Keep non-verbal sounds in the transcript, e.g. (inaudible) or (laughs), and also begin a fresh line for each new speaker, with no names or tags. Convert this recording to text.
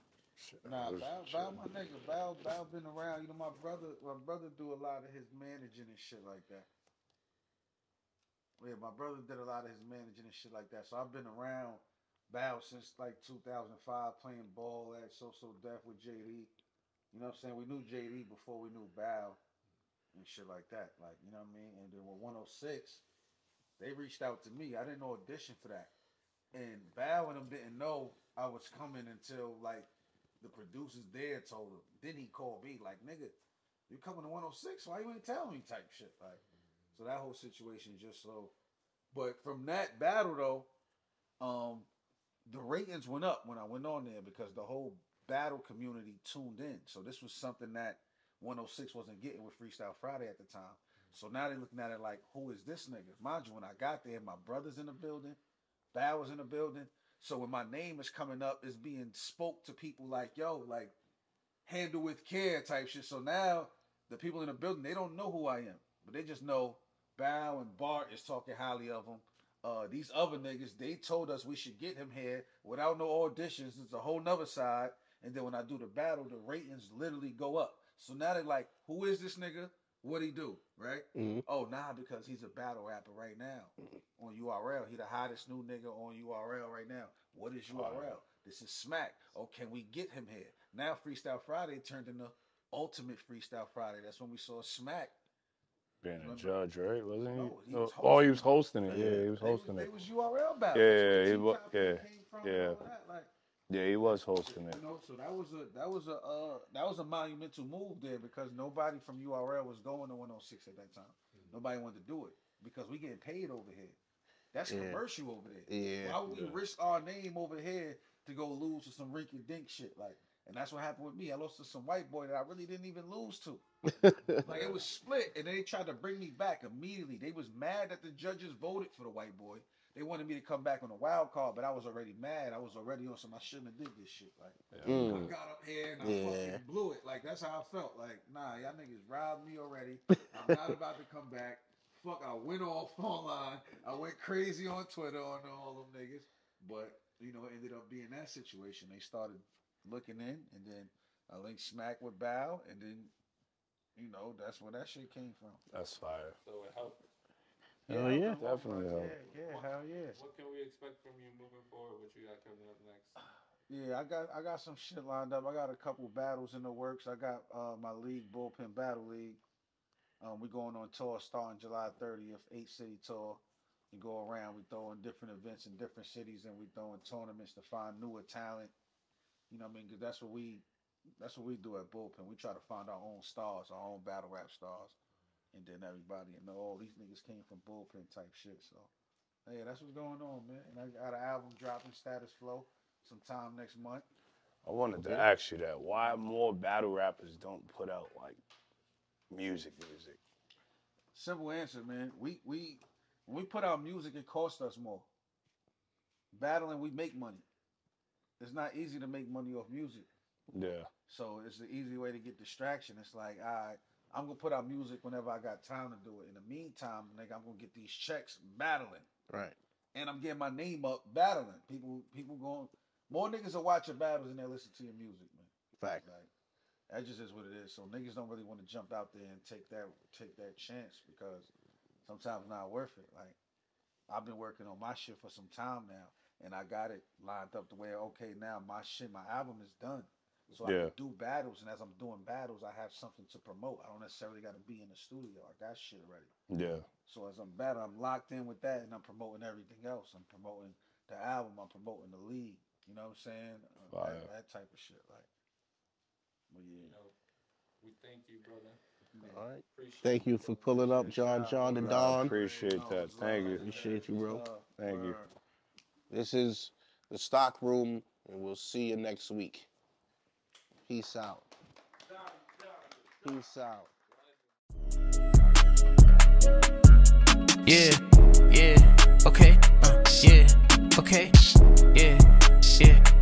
Shit,
Nah, Bow,
shit.
Bow, my nigga, Bow, Bow been around. You know, my brother, my brother do a lot of his managing and shit like that. Yeah, my brother did a lot of his managing and shit like that. So I've been around Bow since like 2005, playing ball at So So Def with JD. You know what I'm saying? We knew JD before we knew Bow and shit like that. Like, you know what I mean? And then with 106, they reached out to me. I didn't know audition for that. And Bow and them didn't know I was coming until like the producers there told him. Then he called me like, nigga, you coming to 106? Why you ain't telling me? Type shit. Like, so that whole situation just so. But from that battle though, um, the ratings went up when I went on there because the whole battle community tuned in. So this was something that 106 wasn't getting with Freestyle Friday at the time. So now they're looking at it like, who is this nigga? Mind you, when I got there, my brother's in the building, Bow was in the building. So when my name is coming up, it's being spoke to people like, yo, like handle with care type shit. So now the people in the building they don't know who I am, but they just know Bow and Bart is talking highly of him. Uh, these other niggas, they told us we should get him here without no auditions. It's a whole nother side. And then when I do the battle, the ratings literally go up. So now they're like, who is this nigga? What he do? Right?
Mhm.
Oh, nah, because he's a battle rapper right now on URL. He the hottest new nigga on URL right now. What is URL? This is Smack. Oh, can we get him here? Now Freestyle Friday turned into Ultimate Freestyle Friday. That's when we saw Smack.
Being a judge, right? Wasn't he?
No, he
Oh,
was
oh, he was
hosting
hosting it. Yeah, he was
They
hosting
was,
it.
They was URL battle.
Yeah,
That's where
he
T
wa-
Top
yeah,
came from and
yeah.
Like,
Yeah, he was hosting it.
you know, so that was a that was a uh, that was a monumental move there because nobody from URL was going to 106 at that time. Nobody wanted to do it because we getting paid over here. That's
Yeah.
commercial over there.
Yeah.
Why would we
Yeah.
risk our name over here to go lose to some rinky dink shit? Like, and that's what happened with me. I lost to some white boy that I really didn't even lose to. (laughs) Like it was split, and they tried to bring me back immediately. They was mad that the judges voted for the white boy. They wanted me to come back on a wild card, but I was already mad. I was already on some. I shouldn't have did this shit. Like I
Mm.
got up here and I
Yeah.
fucking blew it. Like that's how I felt. Like nah, y'all niggas robbed me already. (laughs) I'm not about to come back. Fuck, I went off (laughs) online. I went crazy on Twitter on all them niggas. But you know, it ended up being that situation. They started looking in, and then I linked smack with Bow, and then you know that's where that shit came from.
That's fire.
So it helped.
Hell yeah.
Definitely
Yeah,
helped.
yeah, hell yeah.
What can we expect from you moving forward? What you got coming up next?
Yeah, I got I got some shit lined up. I got a couple battles in the works. I got uh, my league bullpen battle league. Um, we going on tour starting July 30th, eight city tour. We go around. We throwing different events in different cities, and we throwing tournaments to find newer talent. You know what I mean? Because that's what we that's what we do at bullpen. We try to find our own stars, our own battle rap stars, and then everybody and all these niggas came from bullpen type shit. So yeah, that's what's going on, man. And I got an album dropping, Status Flow, sometime next month.
I wanted to ask you that. Why more battle rappers don't put out like music, music?
Simple answer, man. We we when we put out music, it costs us more. Battling, we make money. It's not easy to make money off music.
Yeah.
So it's the easy way to get distraction. It's like, all right, I'm gonna put out music whenever I got time to do it. In the meantime, nigga, I'm gonna get these checks battling.
Right.
And I'm getting my name up battling. People people going more niggas are watching battles than they listen to your music, man.
Fact.
Like that just is what it is. So niggas don't really want to jump out there and take that take that chance because sometimes it's not worth it. Like I've been working on my shit for some time now, and I got it lined up the way okay now my shit my album is done. So I can do battles, and as I'm doing battles, I have something to promote. I don't necessarily got to be in the studio. I got shit ready.
Yeah.
So as I'm battling, I'm locked in with that, and I'm promoting everything else. I'm promoting the album. I'm promoting the league. You know what I'm saying? Uh,
Fire.
that, that type of shit. Like, but
You
yeah.
know, we thank you, brother.
All right.
Appreciate
Thank you for pulling up, John, John, and Don.
appreciate that. Thank you.
Appreciate you, bro.
Thank you.
This is the Stockroom, and we'll see you next week. Peace out. Peace out.
Yeah, yeah, okay, uh, yeah, okay, yeah, yeah,